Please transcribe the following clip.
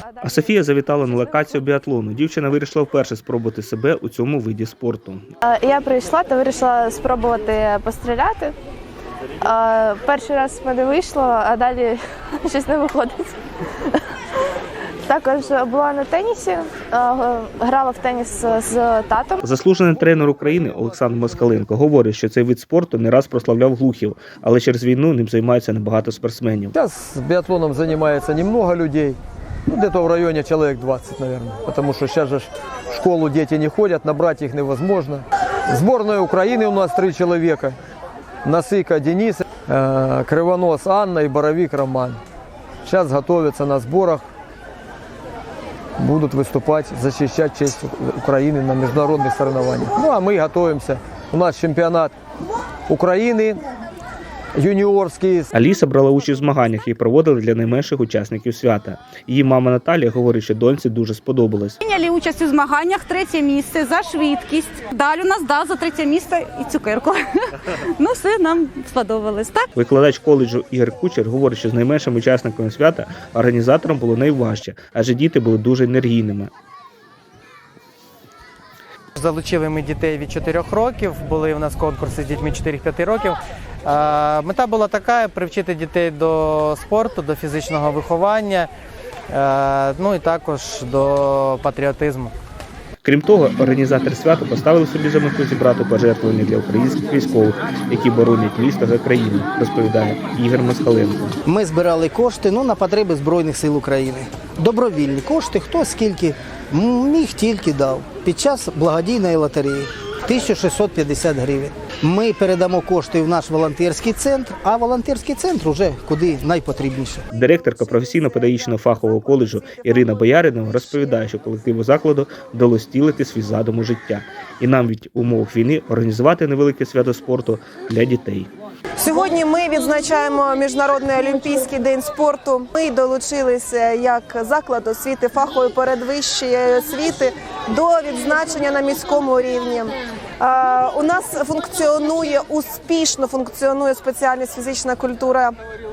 А Софія завітала на локацію біатлону. Дівчина вирішила вперше спробувати себе у цьому виді спорту. Я прийшла та вирішила спробувати постріляти. Перший раз в мене вийшло, а далі щось не виходить. Також була на тенісі, е, грала в теніс з татом. Заслужений тренер України Олександр Москаленко говорить, що цей вид спорту не раз прославляв глухів, але через війну ним займаються небагато спортсменів. Та з біатлоном займається немного людей. Ну, где-то в районі чоловік 20, наверное. Тому що сейчас же в школу діти не ходять, набрати їх невозможно. Зборної України у нас три чоловіка: Насика Денис, е, Кривонос Анна і Боровик Роман. Зараз готуються на зборах будут выступать, защищать честь Украины на международных соревнованиях. Ну а мы готовимся. У нас чемпионат Украины юниорский Аліса брала участь у змаганнях, які проводили для найменших учасників свята. Її мама Наталія говорить, що доньці дуже сподобалось. Прийняли участь у змаганнях третє місце за швидкість. Далі у нас дав за третє місце і цукерку. Ну, все нам сподобалось. Так? Викладач коледжу Ігор Кучер говорить, що з найменшими учасниками свята організаторам було найважче, адже діти були дуже енергійними. Залучили ми дітей від 4 років, були у нас конкурси з дітьми 4-5 років. Е, Мета була така привчити дітей до спорту, до фізичного виховання, е, ну і також до патріотизму. Крім того, організатори свята поставили собі за мету зібрати пожертвування для українських військових, які боронять місто за країну, розповідає Ігор Москаленко. Ми збирали кошти ну, на потреби Збройних сил України. Добровільні кошти, хто скільки міг тільки дав під час благодійної лотереї. 1650 гривень. Ми передамо кошти в наш волонтерський центр, а волонтерський центр вже куди найпотрібніше. Директорка професійно-педагогічного фахового коледжу Ірина Бояринова розповідає, що колективу закладу вдалося втілити свій задум у життя, і нам від умов війни організувати невелике свято спорту для дітей. Сьогодні ми відзначаємо міжнародний олімпійський день спорту. Ми долучилися як заклад освіти фахової передвищої освіти до відзначення на міському рівні. У нас функціонує успішно функціонує спеціальність фізична культура.